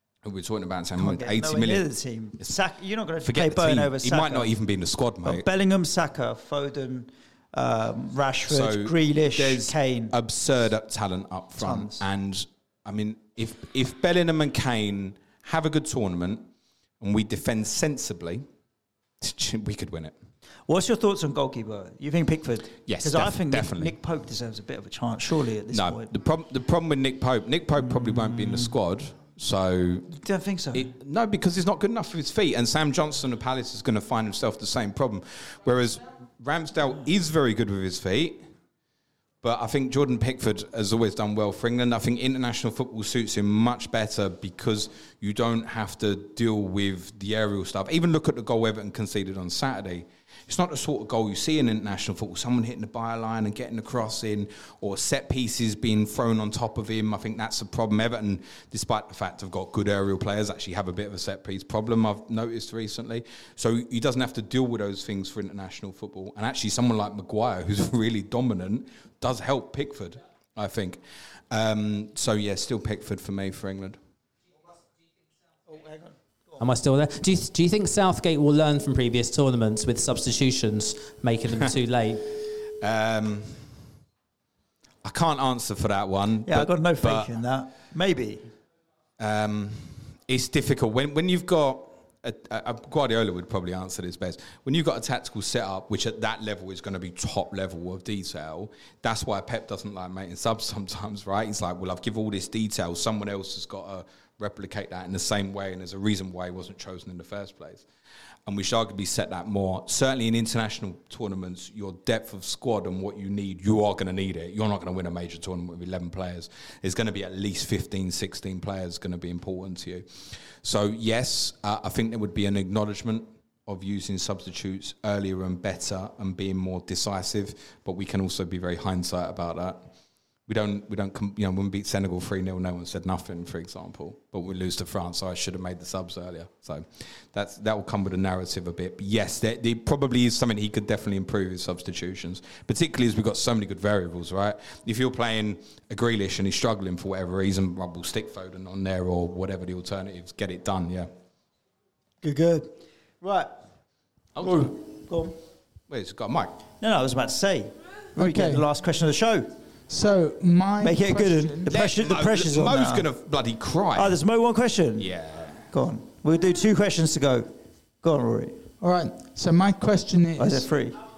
who we're talking about saying Can't get 80 nowhere million. the team. Saka, you're not going to Forget play Bowen team. over He might not even be in the squad, But mate. Bellingham, Saka, Foden, um, Rashford, So Grealish, there's Kane. absurd up talent up front, and I mean, if if Bellingham and Kane have a good tournament, and we defend sensibly, we could win it. What's your thoughts on goalkeeper? You think Pickford? Yes, because I think definitely. Nick Pope deserves a bit of a chance, surely at this no, point. the problem the problem with Nick Pope, Nick Pope probably won't be in the squad. So don't think so. It, no, because he's not good enough for his feet, and Sam Johnstone of Palace is going to find himself the same problem. Whereas Ramsdale is very good with his feet, but I think Jordan Pickford has always done well for England. I think international football suits him much better because you don't have to deal with the aerial stuff. Even look at the goal Everton conceded on Saturday. It's not the sort of goal you see in international football. Someone hitting the byline and getting the cross in, or set pieces being thrown on top of him. I think that's a problem. Everton, despite the fact they've got good aerial players, actually have a bit of a set piece problem. I've noticed recently. So he doesn't have to deal with those things for international football. And actually, someone like Maguire, who's really dominant, does help Pickford. I think. Um, so yeah, still Pickford for me for England. Am I still there? Do you, do you think Southgate will learn from previous tournaments with substitutions making them too late? Um, I can't answer for that one. yeah, I've got no faith but, in that. Maybe. Um, it's difficult when when you've got. A, a, Guardiola would probably answer this best. When you've got a tactical setup, which at that level is going to be top level of detail, that's why Pep doesn't like making subs sometimes, right? He's like, well, I've give all this detail, someone else has got to replicate that in the same way, and there's a reason why he wasn't chosen in the first place. And we should arguably set that more. Certainly in international tournaments, your depth of squad and what you need, you are going to need it. You're not going to win a major tournament with 11 players. There's going to be at least 15, 16 players going to be important to you. So, yes, uh, I think there would be an acknowledgement of using substitutes earlier and better and being more decisive, but we can also be very hindsight about that. We don't, we don't, you know, when we beat Senegal 3 0, no one said nothing, for example. But we lose to France, so I should have made the subs earlier. So that's, that will come with a narrative a bit. But yes, there, there probably is something he could definitely improve his substitutions, particularly as we've got so many good variables, right? If you're playing a Grealish and he's struggling for whatever reason, well, we'll stick Foden on there or whatever the alternatives, get it done, yeah. Good, good. Right. Oh, Go on. Go on. Wait, it's got a mic. No, no, I was about to say. Okay. the last question of the show. So my Make it a good question- one. The pressure, the Mo- pressure's on Mo's now. going to bloody cry. Oh, there's Mo one question. Yeah. Go on. We'll do two questions to go. Go on, Rory. All right. So my question is: Oh, is it three?